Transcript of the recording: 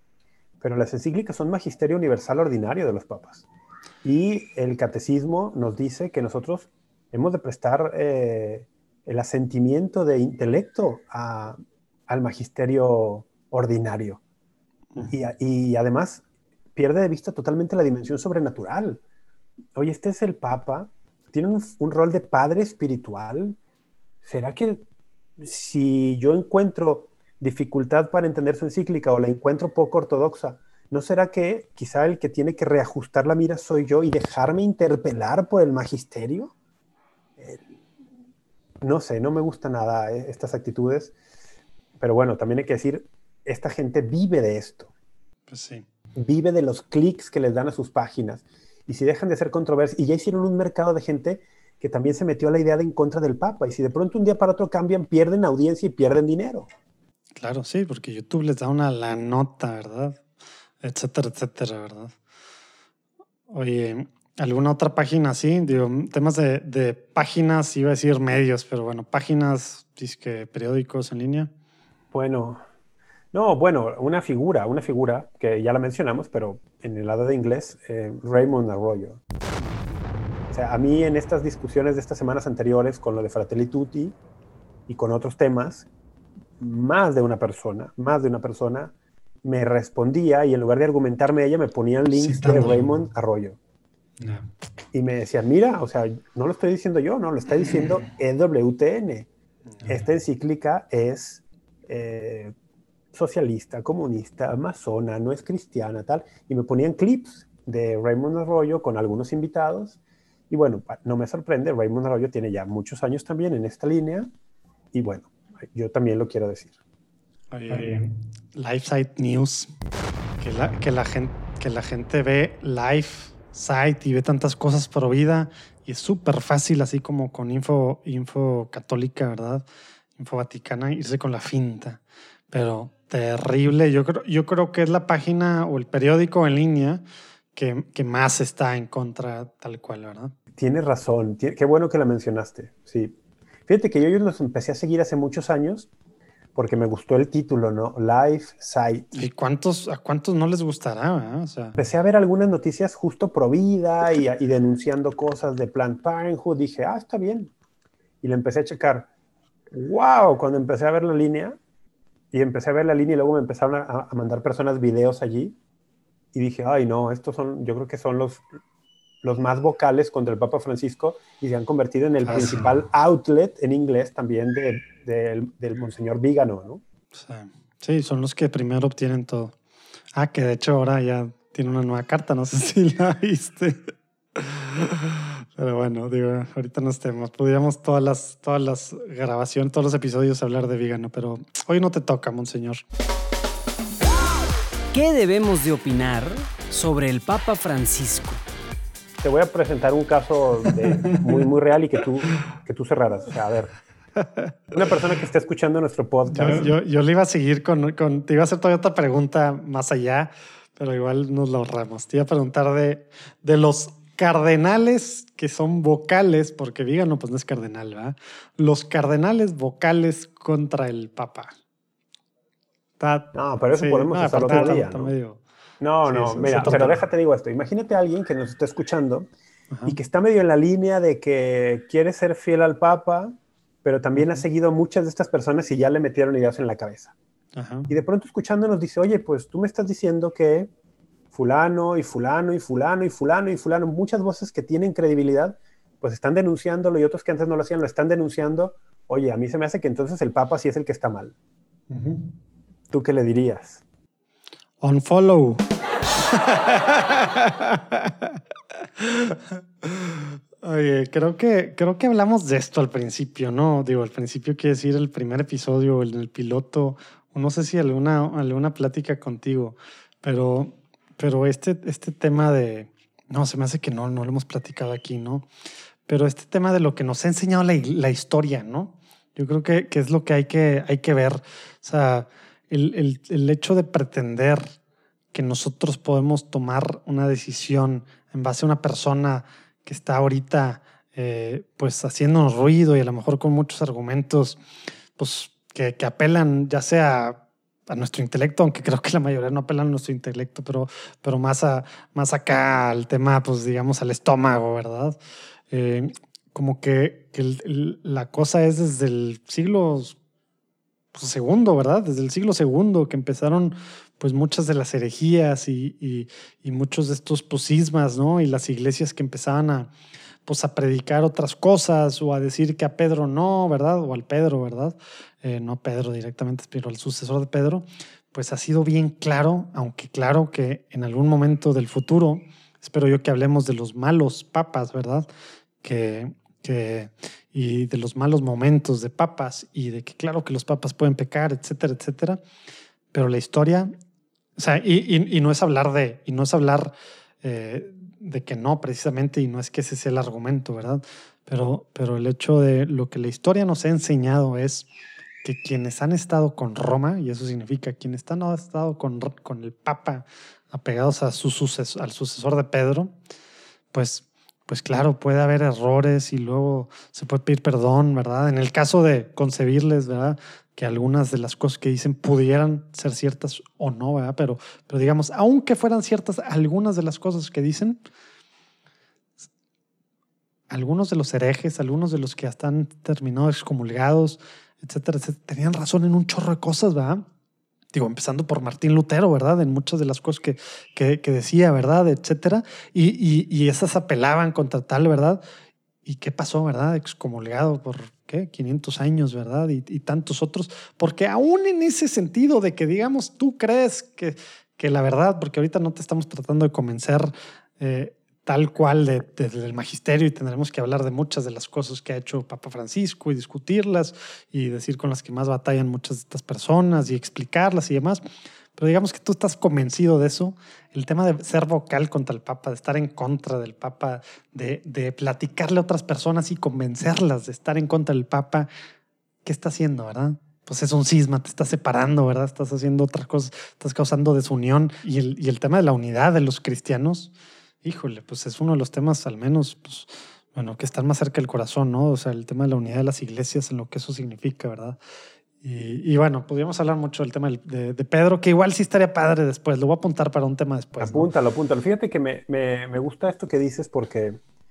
pero las encíclicas son magisterio universal ordinario de los papas. Y el catecismo nos dice que nosotros hemos de prestar eh, el asentimiento de intelecto al magisterio ordinario. Y, y, además pierde de vista totalmente la dimensión sobrenatural oye, este es el Papa, tiene un, rol de padre espiritual. ¿Será que si yo encuentro dificultad para entender su encíclica o la encuentro poco ortodoxa, ¿no será que quizá el que tiene que reajustar la mira soy yo y dejarme interpelar por el magisterio? Eh, no sé, no me gusta nada eh, estas actitudes, pero bueno, también hay que decir, esta gente vive de esto. Pues sí. Vive de los clics que les dan a sus páginas y si dejan de ser controversias, y ya hicieron un mercado de gente que también se metió a la idea de en contra del Papa. Y si de pronto un día para otro cambian, pierden audiencia y pierden dinero. Claro, sí, porque YouTube les da una la nota, ¿verdad? Etcétera, etcétera, ¿verdad? Oye, ¿alguna otra página así? Digo, temas de, de páginas, iba a decir medios, pero bueno, páginas, disque periódicos en línea. Bueno, no, bueno, una figura, una figura que ya la mencionamos, pero en el lado de inglés, eh, Raymond Arroyo. O sea, a mí en estas discusiones de estas semanas anteriores con lo de Fratelli Tutti y con otros temas, más de una persona, más de una persona me respondía y en lugar de argumentarme ella, me ponían links de Raymond Arroyo. Y me decían, mira, o sea, no lo estoy diciendo yo, no, lo está diciendo EWTN. Esta encíclica es eh, socialista, comunista, amazona, no es cristiana, tal. Y me ponían clips de Raymond Arroyo con algunos invitados. Y bueno, no me sorprende, Raymond Arroyo tiene ya muchos años también en esta línea. Y bueno, yo también lo quiero decir. Oye, Site News, que la, que la, gente, que la gente ve live site y ve tantas cosas por vida y es súper fácil, así como con info, info católica, ¿verdad? Info vaticana, irse con la finta. Pero terrible. Yo creo, yo creo que es la página o el periódico en línea que, que más está en contra tal cual, ¿verdad? Tienes razón. Qué bueno que la mencionaste. Sí. Fíjate que yo, yo los empecé a seguir hace muchos años porque me gustó el título, ¿no? Live Site. ¿Y cuántos, a cuántos no les gustará? O sea... Empecé a ver algunas noticias justo pro vida y, y, denunciando cosas de Planned Parenthood. Dije, ah, está bien. Y le empecé a checar. ¡Wow! Cuando empecé a ver la línea, y empecé a ver la línea y luego me empezaron a, a mandar personas videos allí. Y dije, ay, no, estos son, yo creo que son los, los más vocales contra el Papa Francisco y se han convertido en el ah, principal outlet en inglés también de, del Monseñor Vígano, ¿no? Sí. son los que primero obtienen todo. Ah, que de hecho ahora ya tiene una nueva carta, no sé si la viste. Pero bueno, digo, ahorita no estemos. Podríamos todas las, todas las grabaciones, todos los episodios hablar de Vígano, pero hoy no te toca, Monseñor. ¿Qué debemos de opinar sobre el Papa Francisco? te voy a presentar un caso muy, muy real y que tú, que tú cerraras. O sea, a ver, una persona que está escuchando nuestro podcast. Yo, yo, le iba a seguir con, con, Te iba a hacer todavía otra pregunta más allá, pero igual nos lo ahorramos. Te iba a preguntar de, de los cardenales que son vocales, porque no pues no es cardenal, ¿verdad? Los cardenales vocales contra el Papa. no, pero eso podemos hacerlo otro día. ¿no? No, no, mira, pero déjate digo esto. Imagínate a alguien que nos está escuchando y que está medio en la línea de que quiere ser fiel al Papa, pero también ha seguido muchas de estas personas y ya le metieron ideas en la cabeza. Y de pronto escuchándonos dice, oye, pues tú me estás diciendo que fulano y fulano y fulano y fulano y fulano, muchas voces que tienen credibilidad, pues están denunciándolo y otros que antes no lo hacían lo están denunciando. Oye, a mí se me hace que entonces el Papa sí es el que está mal. ¿Tú qué le dirías? Unfollow. Oye, creo que, creo que hablamos de esto al principio, ¿no? Digo, al principio quiere decir el primer episodio, el, el piloto, o no sé si alguna, alguna plática contigo, pero, pero este, este tema de, no, se me hace que no, no lo hemos platicado aquí, ¿no? Pero este tema de lo que nos ha enseñado la, la historia, ¿no? Yo creo que, que, es lo que hay que, hay que ver. O sea, el, el, el hecho de pretender que nosotros podemos tomar una decisión en base a una persona que está ahorita eh, pues haciéndonos ruido y a lo mejor con muchos argumentos pues que, apelan ya sea a nuestro intelecto, aunque creo que la mayoría no apelan a nuestro intelecto, pero, pero más, a, más acá al tema, pues digamos, al estómago, ¿verdad? Eh, como que, la cosa es desde el siglo segundo, ¿verdad? Desde el siglo segundo que empezaron pues muchas de las herejías y, y, muchos de estos posismas, ¿no? Y las iglesias que empezaban a, pues a predicar otras cosas o a decir que a Pedro no, ¿verdad? O al Pedro, ¿verdad? Eh, no a Pedro directamente, pero al sucesor de Pedro, pues ha sido bien claro, aunque claro que en algún momento del futuro, espero yo que hablemos de los malos papas, ¿verdad? Que, que, y de los malos momentos de papas y de que claro que los papas pueden pecar, etcétera, etcétera. Pero la historia o sea, y, y, no es hablar de, y no es hablar eh, de que no, precisamente, y no es que ese sea el argumento, ¿verdad? Pero, pero el hecho de lo que la historia nos ha enseñado es que quienes han estado con Roma, y eso significa quienes han estado con, con el Papa apegados a su sucesor, al sucesor de Pedro, pues, pues claro, puede haber errores y luego se puede pedir perdón, ¿verdad? En el caso de concebirles, ¿verdad? Que algunas de las cosas que dicen pudieran ser ciertas o no, ¿verdad? Pero, pero digamos, aunque fueran ciertas algunas de las cosas que dicen, algunos de los herejes, algunos de los que hasta han terminado excomulgados, etcétera, etcétera, tenían razón en un chorro de cosas, ¿verdad? Digo, empezando por Martín Lutero, ¿verdad? En muchas de las cosas que, que, decía, ¿verdad? Etcétera. Y, y, esas apelaban contra tal, ¿verdad? ¿Y qué pasó, verdad? Excomulgado por, ¿qué? 500 años, ¿verdad? Y, tantos otros. Porque aún en ese sentido de que, digamos, tú crees que, que la verdad, porque ahorita no te estamos tratando de convencer eh, tal cual desde el magisterio y tendremos que hablar de muchas de las cosas que ha hecho Papa Francisco y discutirlas y decir con las que más batallan muchas de estas personas y explicarlas y demás. Pero digamos que tú estás convencido de eso, el tema de ser vocal contra el Papa, de estar en contra del Papa, de, de platicarle a otras personas y convencerlas de estar en contra del Papa, ¿qué está haciendo, verdad? pues es un cisma, te estás separando, ¿verdad? Estás haciendo otras cosas, estás causando desunión. Y el, y el tema de la unidad de los cristianos, híjole, pues es uno de los temas al menos, pues, bueno, que están más cerca del corazón, ¿no? O sea, el tema de la unidad de las iglesias, en lo que eso significa, ¿verdad? Y, bueno, podríamos hablar mucho del tema de, Pedro, que igual sí estaría padre después, lo voy a apuntar para un tema después. Apúntalo, apúntalo. Fíjate que me, me, me gusta esto que dices porque